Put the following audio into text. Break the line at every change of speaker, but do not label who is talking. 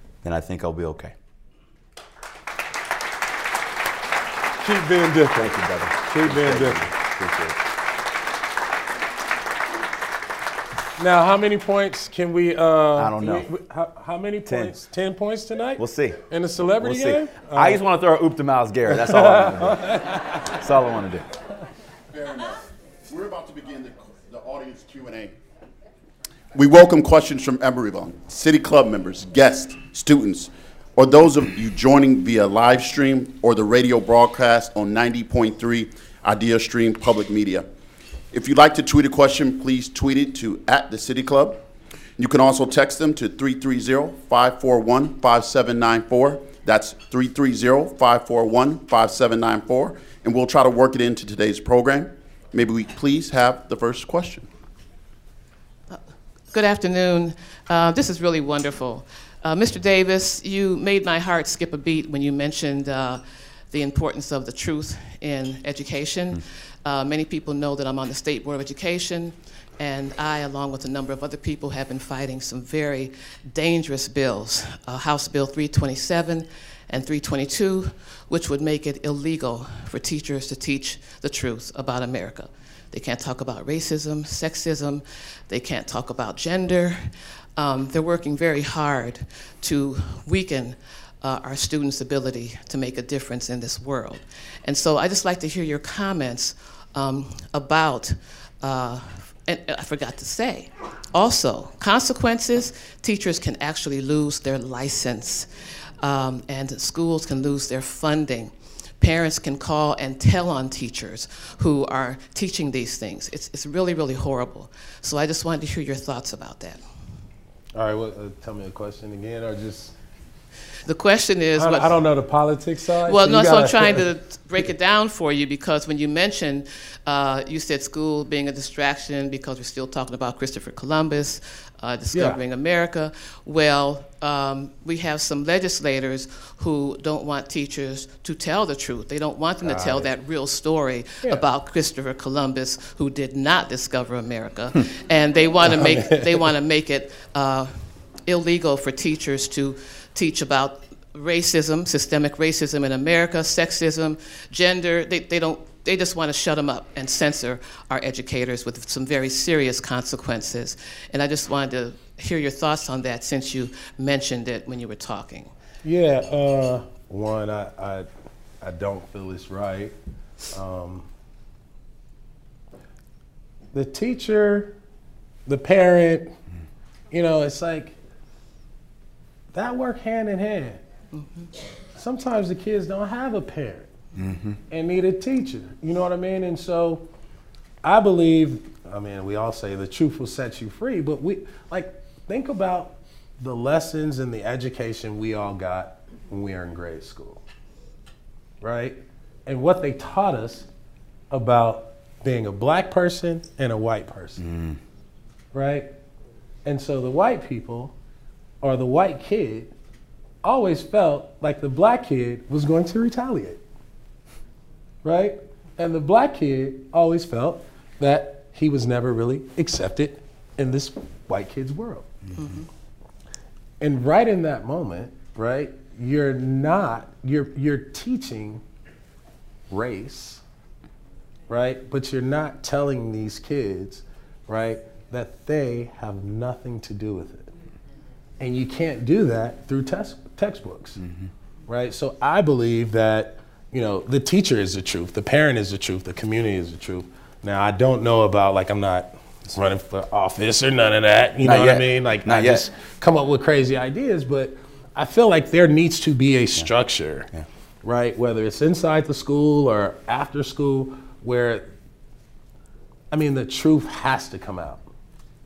then I think I'll be okay.
Keep being different.
Thank you, brother.
Keep being different. Now, how many points can we? Uh, I
don't know.
how, how many points? Ten points tonight.
We'll see.
In the celebrity
We'll see.
game.
I just want to throw a oop to Myles Garrett. That's all I want to do. That's all I want to do.
Fair enough. We're about to begin the, the audience Q&A. We welcome questions from everyone, city club members, guests, students, or those of you joining via live stream or the radio broadcast on 90.3 Idea Stream Public Media. If you'd like to tweet a question, please tweet it to at the City Club. You can also text them to 330-541-5794. That's 330-541-5794, and we'll try to work it into today's program. Maybe we please have the first question.
Good afternoon. Uh, this is really wonderful. Uh, Mr. Davis, you made my heart skip a beat when you mentioned uh, the importance of the truth in education. Uh, many people know that I'm on the State Board of Education, and I, along with a number of other people, have been fighting some very dangerous bills. Uh, House Bill 327 and 322, which would make it illegal for teachers to teach the truth about America. They can't talk about racism, sexism. They can't talk about gender. Um, they're working very hard to weaken uh, our students' ability to make a difference in this world. And so I just like to hear your comments um, about, uh, and I forgot to say, also, consequences, teachers can actually lose their license, um, and schools can lose their funding parents can call and tell on teachers who are teaching these things. It's, it's really, really horrible. So I just wanted to hear your thoughts about that.
All right. Well, uh, tell me a question again, or just.
The question is
I,
what,
I don't know the politics side.
Well,
so
no, so I'm trying to break it down for you because when you mentioned, uh, you said school being a distraction because we're still talking about Christopher Columbus uh, discovering America. Well, um, we have some legislators who don't want teachers to tell the truth. They don't want them to tell that real story
Yeah.
about Christopher Columbus, who did not discover America, and they want to make they want to make it. Uh, illegal for teachers to teach about racism, systemic racism in America, sexism, gender. They, they don't. They just want to shut them up and censor our educators with some very serious consequences. And I just wanted to hear your thoughts on that since you mentioned it when you were talking.
Yeah. Uh, one, I, I, I don't feel it's right. Um, the teacher, the parent, you know, it's like that work hand in hand. Mm-hmm. Sometimes the kids don't have a parent mm-hmm. and need a teacher. You know what I mean? And so I believe, I mean, we all say the truth will set you free, but we, like, think about the lessons and the education we all got when we were in grade school, right? And what they taught us about being a black person and a white person, mm. right? And so the white people or the white kid always felt like the black kid was going to retaliate, right? And the black kid always felt that he was never really accepted in this white kid's world. Mm-hmm. And right in that moment, right, you're not, you're, you're teaching race, right? But you're not telling these kids, right, that they have nothing to do with it. And you can't do that through text, textbooks, mm-hmm. right? So I believe that, you know, the teacher is the truth, the parent is the truth, the community is the truth. Now, I don't know about, like, I'm not running for office or none of that, you
Not
know what. I mean? Like,
Not
I
yet.
just come up with crazy ideas, but I feel like there needs to be a structure,
Yeah.
right? Whether it's inside the school or after school, where, I mean, the truth has to come out,